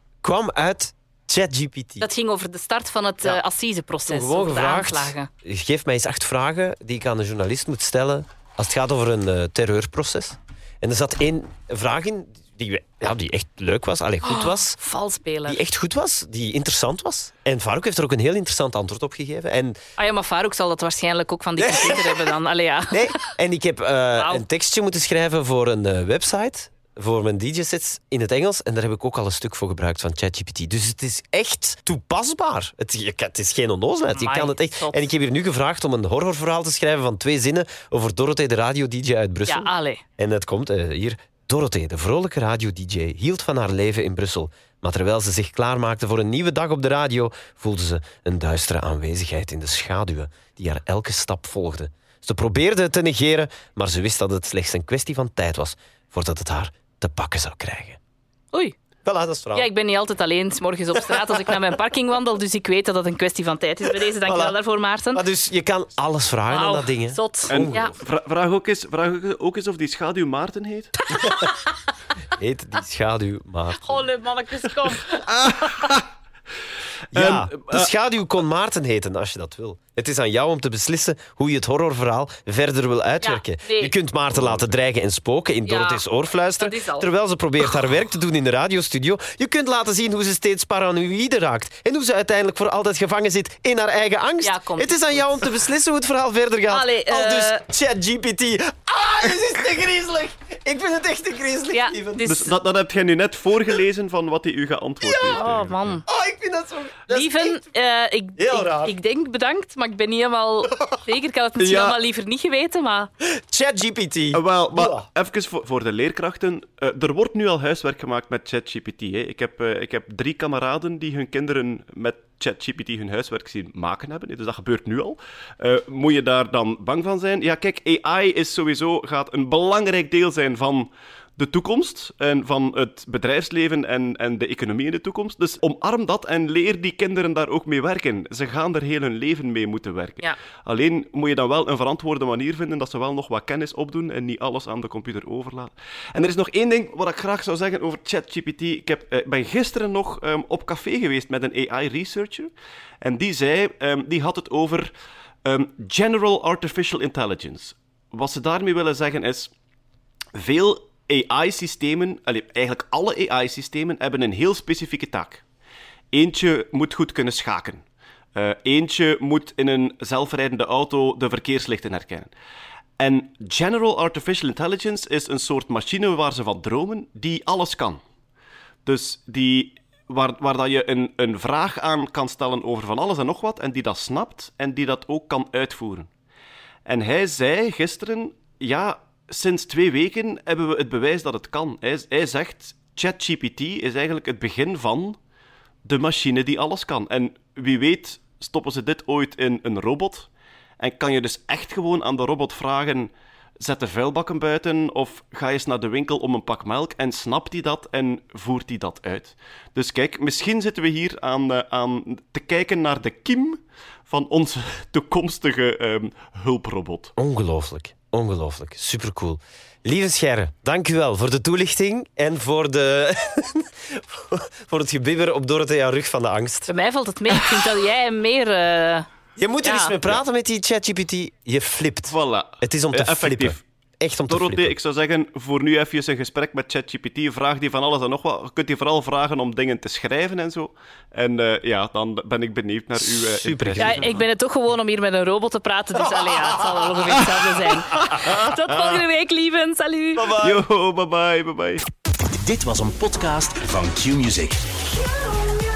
kwam uit ChatGPT. Dat ging over de start van het Ja. eh, assiseproces. Gewoon gevraagd, aanklagen. geef mij eens acht vragen die ik aan een journalist moet stellen als het gaat over een terreurproces. En er zat één vraag in die, ja, die echt leuk was, allee, goed was. Vals spelen. Die echt goed was, die interessant was. En Farouk heeft er ook een heel interessant antwoord op gegeven. En, Ah ja, maar Farouk zal dat waarschijnlijk ook van die computer hebben dan. Allee, ja. nee, en ik heb eh, een tekstje moeten schrijven voor een eh, website, voor mijn DJ-sets in het Engels. En daar heb ik ook al een stuk voor gebruikt van ChatGPT. Dus het is echt toepasbaar. Het, het is geen onnozelheid. Je kan het echt. En ik heb hier nu gevraagd om een horrorverhaal te schrijven van twee zinnen over Dorothee, de radio-dj uit Brussel. Ja, allee. En het komt eh, hier. Dorothee, de vrolijke radio-dj, hield van haar leven in Brussel. Maar terwijl ze zich klaarmaakte voor een nieuwe dag op de radio, voelde ze een duistere aanwezigheid in de schaduwen die haar elke stap volgde. Ze probeerde het te negeren, maar ze wist dat het slechts een kwestie van tijd was voordat het haar te pakken zou krijgen. Oei. Voilà, dat is het verhaal. Ja, ik ben niet altijd alleen 's morgens op straat als ik naar mijn parking wandel, dus ik weet dat het een kwestie van tijd is bij deze. Dank je wel Voilà. daarvoor, Maarten. Maar dus je kan alles vragen aan dat ding. hè. Zot. En Ja. vra- vraag, ook eens, vraag ook eens of die schaduw Maarten heet. Heet die schaduw maar. Oh, nee, mannetjes, kom. Ja, Ehm, de schaduw kon Maarten heten als je dat wil. Het is aan jou om te beslissen hoe je het horrorverhaal verder wil uitwerken. Ja, nee. Je kunt Maarten laten dreigen en spoken in Ja, Dorothee's oor fluisteren, terwijl ze probeert haar werk te doen in de radiostudio. Je kunt laten zien hoe ze steeds paranoïde raakt en hoe ze uiteindelijk voor altijd gevangen zit in haar eigen angst. Ja, het is aan jou om te beslissen hoe het verhaal verder gaat. Allee, Al eh, dus ChatGPT. Ah, dit is te griezelig. Ik vind het echt te griezelig, Ja, Steven. dus... Dus dat, dat heb jij nu net voorgelezen van wat hij u geantwoord heeft. Oh, man. Oh, ik vind dat zo... dat Lieven, echt- eh, ik, Heel ik, raar. ik denk bedankt, maar ik ben niet helemaal zeker. Ik had het misschien Ja. allemaal liever niet geweten, maar... ChatGPT. Eh, wel, maar Ja. even voor, voor de leerkrachten. Eh, er wordt nu al huiswerk gemaakt met ChatGPT. hè. Ik, heb, eh, ik heb drie kameraden die hun kinderen met ChatGPT hun huiswerk zien maken hebben. hè. Dus dat gebeurt nu al. Eh, moet je daar dan bang van zijn? Ja, kijk, AI is sowieso, gaat een belangrijk deel zijn van de toekomst en van het bedrijfsleven en, en de economie in de toekomst. Dus omarm dat en leer die kinderen daar ook mee werken. Ze gaan er heel hun leven mee moeten werken. Ja. Alleen moet je dan wel een verantwoorde manier vinden dat ze wel nog wat kennis opdoen en niet alles aan de computer overlaten. En er is nog één ding wat ik graag zou zeggen over ChatGPT. Ik heb, eh, ben gisteren nog ehm, op café geweest met een AI-researcher. En die zei, ehm, die had het over ehm, General Artificial Intelligence. Wat ze daarmee willen zeggen is, veel AI-systemen, eigenlijk alle AI-systemen, hebben een heel specifieke taak. Eentje moet goed kunnen schaken. Eh, eentje moet in een zelfrijdende auto de verkeerslichten herkennen. En General Artificial Intelligence is een soort machine waar ze van dromen, die alles kan. Dus die, waar, waar dat je een, een vraag aan kan stellen over van alles en nog wat, en die dat snapt en die dat ook kan uitvoeren. En hij zei gisteren, ja, sinds twee weken hebben we het bewijs dat het kan. Hij, zegt, ChatGPT is eigenlijk het begin van de machine die alles kan. En wie weet stoppen ze dit ooit in een robot en kan je dus echt gewoon aan de robot vragen: zet de vuilbakken buiten of ga eens naar de winkel om een pak melk en snapt hij dat en voert hij dat uit. Dus kijk, misschien zitten we hier aan, uh, aan te kijken naar de kiem van onze toekomstige um, hulprobot. Ongelooflijk, ongelooflijk, supercool. Lieve Scherre, dank u wel voor de toelichting en voor, de voor het gebibber op Dorothea rug van de angst. Bij mij valt het mee. Ik vind dat jij meer... Uh... Je moet er eens mee praten met die ChatGPT. Je flipt. Voilà. Het is om te flippen. Echt om te flippen. ik zou zeggen, voor nu even een gesprek met ChatGPT. Vraag die van alles en nog wat. Je kunt die vooral vragen om dingen te schrijven en zo. En uh, ja, dan ben ik benieuwd naar uw uh, Super. Ja, ik ben het toch gewoon om hier met een robot te praten. Dus allee, ja, het zal ongeveer hetzelfde zijn. Tot volgende week, lieven. Salut. Bye bye. Yo, bye bye, bye bye. Dit was een podcast van Q-Music.